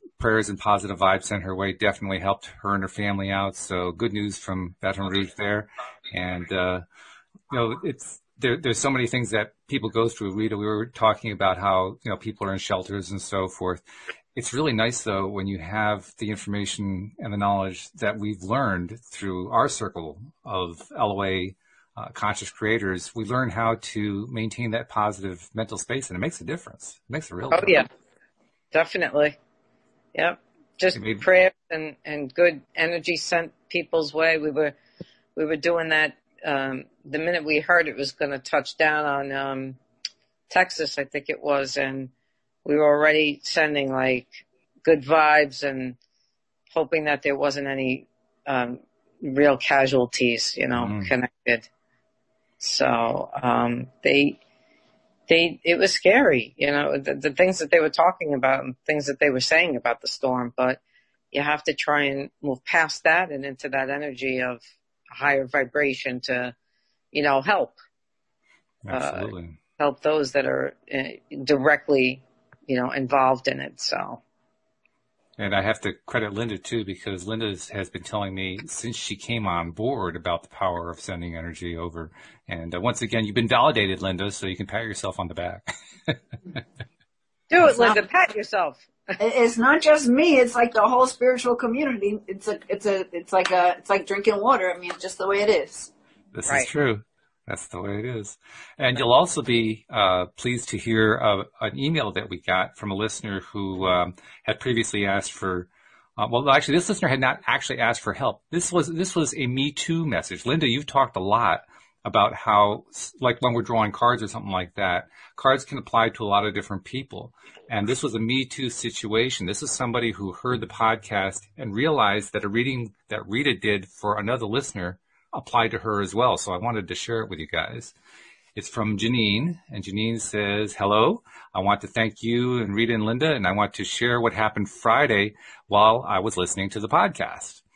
prayers and positive vibes sent her way definitely helped her and her family out. So good news from Baton Rouge there. And, uh, you know, it's, there, there's so many things that people go through. Rita, we were talking about how, you know, people are in shelters and so forth. It's really nice though when you have the information and the knowledge that we've learned through our circle of LOA uh, conscious creators, we learn how to maintain that positive mental space, and it makes a difference. It makes a real. Oh difference. yeah, definitely. Yep, just Maybe- prayer and and good energy sent people's way. We were we were doing that um, the minute we heard it was going to touch down on um, Texas, I think it was, and we were already sending like good vibes and hoping that there wasn't any um, real casualties, you know, Mhm. connected. So um, they they it was scary, you know, the, the things that they were talking about and things that they were saying about the storm. But you have to try and move past that and into that energy of a higher vibration to, you know, help Absolutely. help those that are uh, directly, you know, involved in it. So And I have to credit Linda too, because Linda has been telling me since she came on board about the power of sending energy over. And uh, once again, you've been validated, Linda, so you can pat yourself on the back. do it, It's not- Linda. Pat yourself. It's not just me. It's like the whole spiritual community. It's a, it's a, it's like a, it's like drinking water. I mean, it's just the way it is. This Right. is true. That's the way it is. And you'll also be uh, pleased to hear uh, an email that we got from a listener who um, had previously asked for. Uh, well, actually, this listener had not actually asked for help. This was this was a Me Too message. Linda, you've talked a lot about how, like when we're drawing cards or something like that, cards can apply to a lot of different people. And this was a Me Too situation. This is somebody who heard the podcast and realized that a reading that Rita did for another listener applied to her as well. So I wanted to share it with you guys. It's from Janine, and Janine says, Hello, I want to thank you and Rita and Linda, and I want to share what happened Friday while I was listening to the podcast.